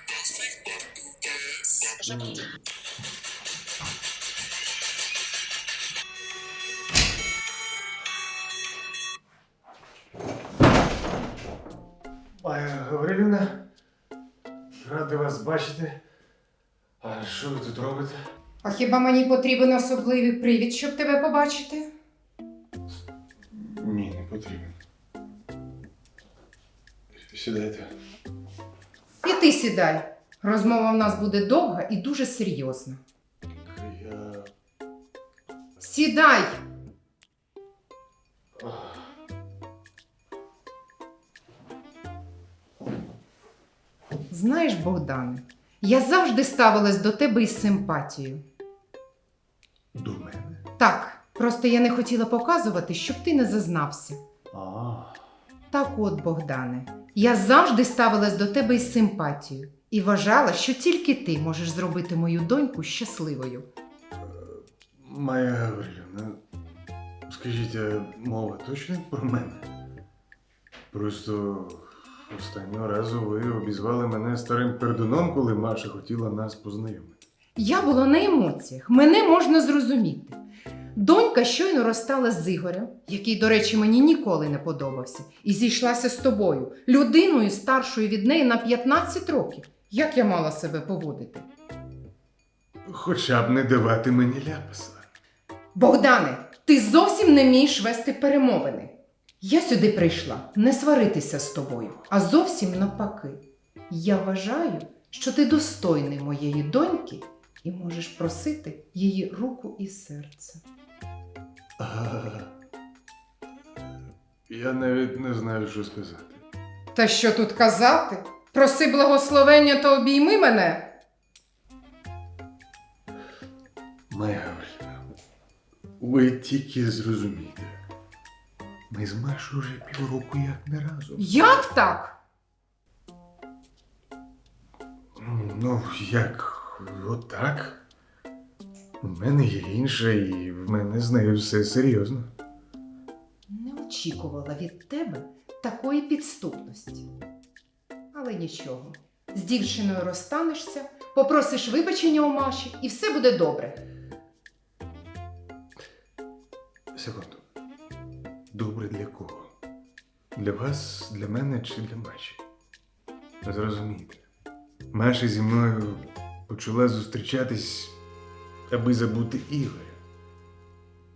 Майя Гаврилівна, радий вас бачити. А що ви тут робите? А хіба мені потрібен особливий привід, щоб тебе побачити? Ні, не потрібен. Сідайте. І ти сідай. Розмова в нас буде довга і дуже серйозна. Я. Сідай! Знаєш, Богдане, я завжди ставилась до тебе із симпатією. До мене. Так, просто я не хотіла показувати, щоб ти не зазнався. А. Так от, Богдане, я завжди ставилась до тебе із симпатією і вважала, що тільки ти можеш зробити мою доньку щасливою. Майя Гаврилівна, скажіть, а мова точно про мене? Просто останнього разу ви обізвали мене старим пердуном, коли Маша хотіла нас познайомити. Я була на емоціях, мене можна зрозуміти. Донька щойно розстала з Ігорем, який, до речі, мені ніколи не подобався, і зійшлася з тобою, людиною старшою від неї на 15 років. Як я мала себе поводити? Хоча б не давати мені ляпаса. Богдане, ти зовсім не вмієш вести перемовини. Я сюди прийшла не сваритися з тобою, а зовсім навпаки. Я вважаю, що ти достойний моєї доньки і можеш просити її руку і серце. Я навіть не знаю, що сказати. Та що тут казати? Проси благословення та обійми мене. Моя Гаврилівна, ви тільки зрозумієте. Ми з Машою вже півроку як не разом. Як так? Ну, як отак. У мене є інша, і в мене з нею все серйозно. Не очікувала від тебе такої підступності. Але нічого. З дівчиною розстанешся, попросиш вибачення у Маші, і все буде добре. Секунду. Добре для кого? Для вас, для мене чи для Маші? Зрозумійте. Маша зі мною почала зустрічатись, аби забути Ігоря.